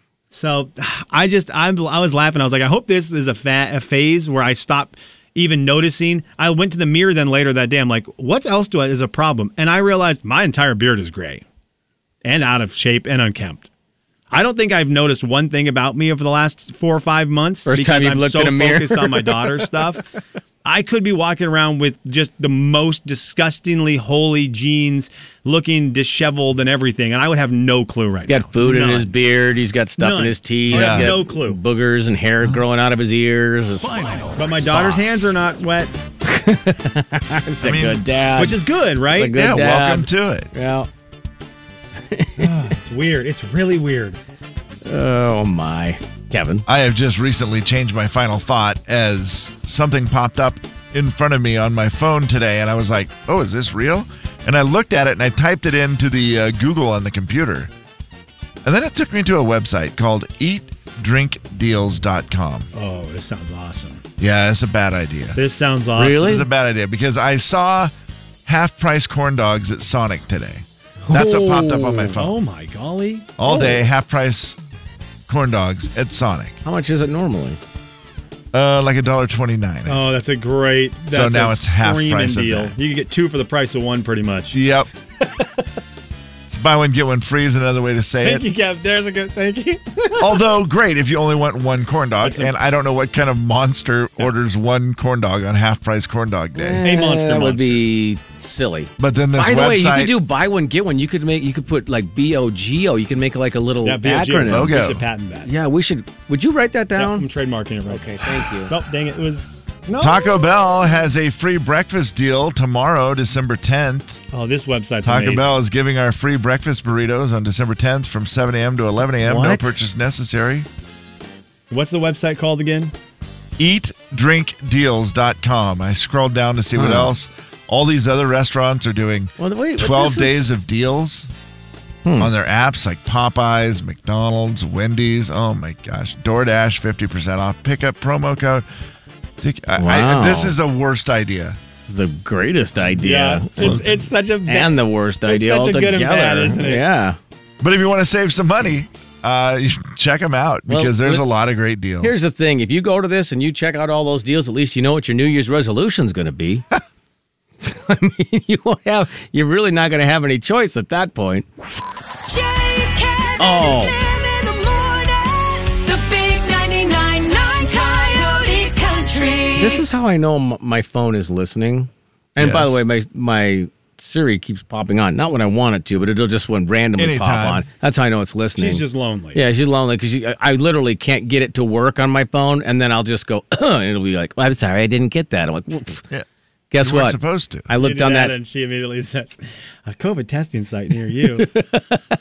So I just I'm I was laughing. I was like, I hope this is a, fa- a phase where I stop even noticing. I went to the mirror then later that day. I'm like, what else do I is a problem? And I realized my entire beard is gray, and out of shape and unkempt. I don't think I've noticed one thing about me over the last four or five months First because time you've I'm looked so in a mirror. focused on my daughter's stuff. I could be walking around with just the most disgustingly holy jeans, looking disheveled and everything, and I would have no clue right He's now. got food in None. his beard. He's got stuff None. in his teeth. I have He's got no clue. Boogers and hair growing out of his ears. It's- But my daughter's hands are not wet, It's a good dad. which is good, right? It's a good Yeah, dad. welcome to it. Yeah. It's weird. It's really weird. Oh my, Kevin. I have just recently changed my final thought as something popped up in front of me on my phone today, and I was like, "Oh, is this real?" And I looked at it and I typed it into the uh, Google on the computer, and then it took me to a website called EatDrinkDeals.com. Oh, this sounds awesome. Yeah, it's a bad idea. This sounds awesome. Really? This is a bad idea because I saw half-price corn dogs at Sonic today. That's what popped up on my Oh phone my golly. all day. Half-price corn dogs at Sonic, How much is it normally? uh, like a dollar twenty-nine. Oh, that's a great. That's So now a it's half screaming price of deal. that. You can get two for the price of one, pretty much. Yep. it's buy one get one free is another way to say Thank it. you, Kev. There's a good. Thank you. Uh, Although great if you only want one corn dog, That's a- and I don't know what kind of monster orders one corn dog on half price corn dog day. Hey, monster, Eh, That would monster. be silly. But then this By the website, way, you could do buy one get one. You could make you could put like B O G O. You could make like a little That BLG acronym. logo. We should patent that. Yeah, we should. Would you write that Yep, down? I'm trademarking it right. Okay, thank you. Oh, dang it. It was. No. Taco Bell has a free breakfast deal tomorrow, December 10th. Oh, this website's Taco amazing. Bell is giving our free breakfast burritos on December 10th from 7 a.m. to 11 a.m. What? No purchase necessary. What's the website called again? EatDrinkDeals.com. I scrolled down to see Hmm. what else. All these other restaurants are doing Well, wait, but 12 this is- days of deals Hmm. on their apps like Popeyes, McDonald's, Wendy's. Oh my gosh. DoorDash, 50% off. Pickup promo code. Dick- I- I- Wow. this is the worst idea. This is the greatest idea. It's, it's such a. and the worst It's idea such a altogether. good and bad, isn't it? Yeah. But if you want to save some money, uh, you should check them out Well, because there's let- a lot of great deals. Here's the thing: if you go to this and you check out all those deals, at least you know what your New Year's resolution's going to be. I mean, you won't have. You're really not going to have any choice at that point. Jay, Kevin, Oh. and Slim in the morning. The big 99.9 Coyote Country. This is how I know m- my phone is listening. And by the Yes. way, my my Siri keeps popping on. Not when I want it to, but it'll just when randomly pop Anytime. on. That's how I know it's listening. She's just lonely. yeah, she's lonely because I, I literally can't get it to work on my phone, and then I'll just go. and it'll be like, "I'm sorry, I didn't get that." I'm like, "Well, pff, Yeah. "Guess You weren't what?" supposed to. I You looked do on that. and she immediately says, "A COVID testing site near you."